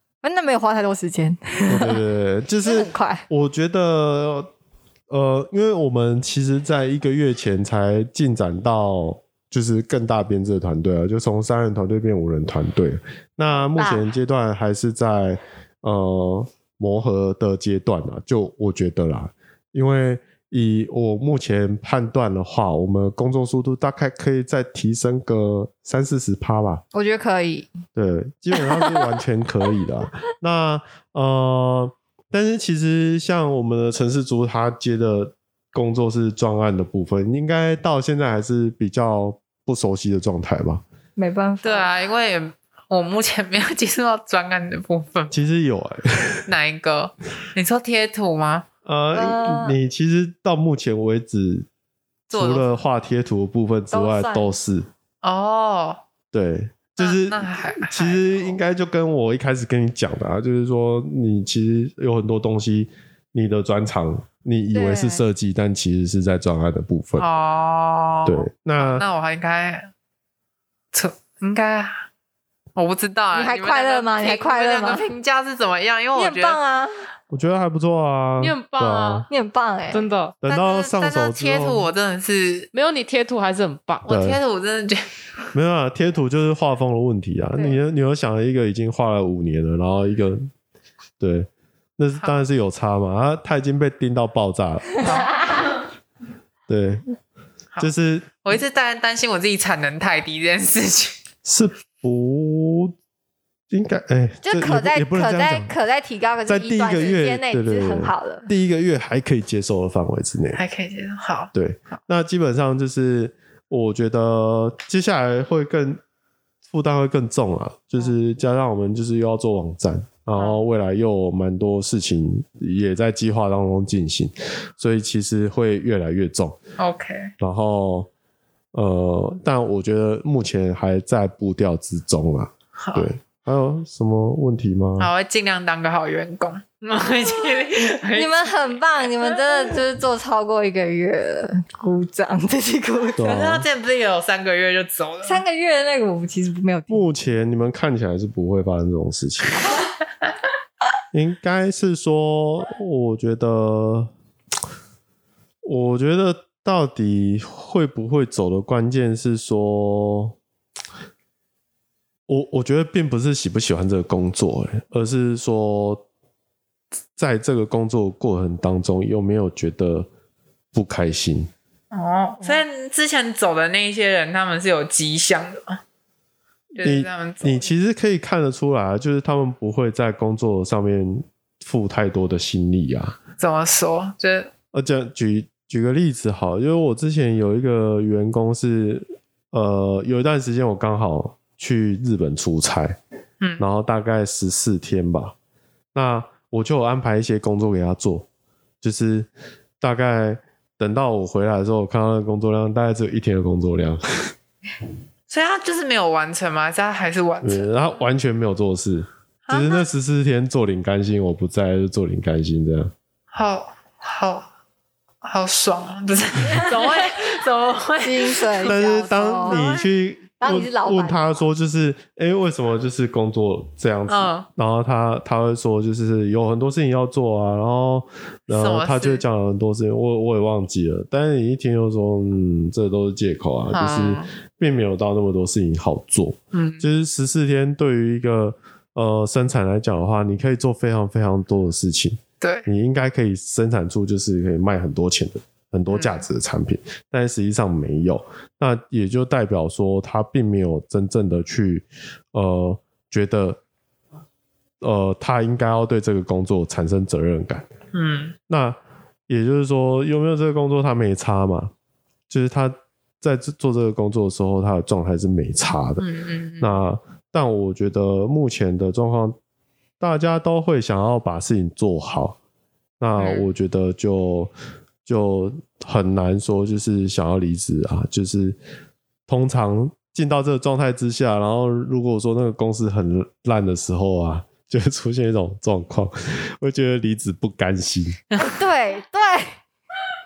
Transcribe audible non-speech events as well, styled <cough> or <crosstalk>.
那没有花太多时间，对对对，对就是 <laughs> 很快。我觉得，呃，因为我们其实在一个月前才进展到就是更大编制的团队啊，就从三人团队变五人团队。那目前阶段还是在呃磨合的阶段啊，就我觉得啦，因为以我目前判断的话，我们工作速度大概可以再提升个三四十趴吧。我觉得可以。对，基本上是完全可以的啊。<laughs> 那呃，但是其实像我们的城市组，他接的工作是专案的部分，应该到现在还是比较不熟悉的状态吧。没办法，对，啊，因为我目前没有接触到专案的部分。其实有哎、哪一个？你说贴图吗？呃，呃你其实到目前为止，除做了画贴图的部分之外，都算都是哦，对。就是那那还其实应该就跟我一开始跟你讲的啊，就是说你其实有很多东西，你的专长你以为是对设计，但其实是在专案的部分。哦，对，那那我还应该，这应该我不知道啊。你还们两个快乐吗你还快乐吗你们两个评价是怎么样？因为你很我觉得，棒啊，我觉得还不错啊，你很棒啊。你很棒哎、真的。等到上手之后，贴图我真的是，没有你贴图还是很棒。我贴图我真的觉得没有啊，贴图就是画风的问题啊。对。你你有想了一个已经画了五年了，然后一个 <laughs> 对，那是当然是有差嘛。他他已经被盯到爆炸了，对，就是我一直担担心我自己产能太低这件事情。是不应该哎，就可在可在。可在提高，可在第一个月内是对对对很好的。第一个月还可以接受的范围之内，还可以接受，好，对，那基本上就是我觉得接下来会更负担会更重啊，就是加上我们就是又要做网站，然后未来又有蛮多事情也在计划当中进行，所以其实会越来越重。OK，然后呃，但我觉得目前还在步调之中啊。好，对，还有什么问题吗？好，我会尽量当个好员工。<laughs> 你们很棒，你们真的就是做超过一个月了，鼓掌，自己鼓对掌。可是他啊，之前不是也有三个月就走了？三个月那个我其实没有，目前你们看起来是不会发生这种事情。<laughs> 应该是说，我觉得，我觉得到底会不会走的关键是说，我我觉得并不是喜不喜欢这个工作、欸，而是说，在这个工作过程当中有没有觉得不开心？哦，所以之前走的那一些人，他们是有迹象的吗？你你其实可以看得出来啊，就是他们不会在工作上面付太多的心力啊。怎么说？就是呃，这样举举个例子好，因为我之前有一个员工是，呃，有一段时间我刚好去日本出差，嗯然后大概十四天吧，那我就有安排一些工作给他做，就是大概等到我回来的时候，我看到那个工作量大概只有一天的工作量，<laughs> 所以他就是没有完成吗？他还是完成？对，然后完全没有做事，啊只是那十四天做零甘心，我不在就做零甘心这样。好好好爽啊！不是，怎么会怎么会？<laughs> 但是小当你去当你是老板问问他说，就是哎、诶为什么就是工作这样子？嗯然后他他会说，就是有很多事情要做啊，然后然后他就讲了很多事情，我我也忘记了。但是你一听就说，嗯，这都是借口啊，就是嗯并没有到那么多事情好做。嗯，就是十四天对于一个呃生产来讲的话，你可以做非常非常多的事情。对，你应该可以生产出就是可以卖很多钱的、很多价值的产品，但实际上没有，那也就代表说他并没有真正的去呃觉得呃他应该要对这个工作产生责任感。嗯那也就是说，有没有这个工作他没差嘛？就是他在做这个工作的时候，他的状态是没差的。嗯嗯嗯，那但我觉得目前的状况，大家都会想要把事情做好。那嗯我觉得就就很难说，就是想要离职啊，就是通常进到这个状态之下，然后如果说那个公司很烂的时候啊，就会出现一种状况，会觉得离职不甘心，<laughs> 对对，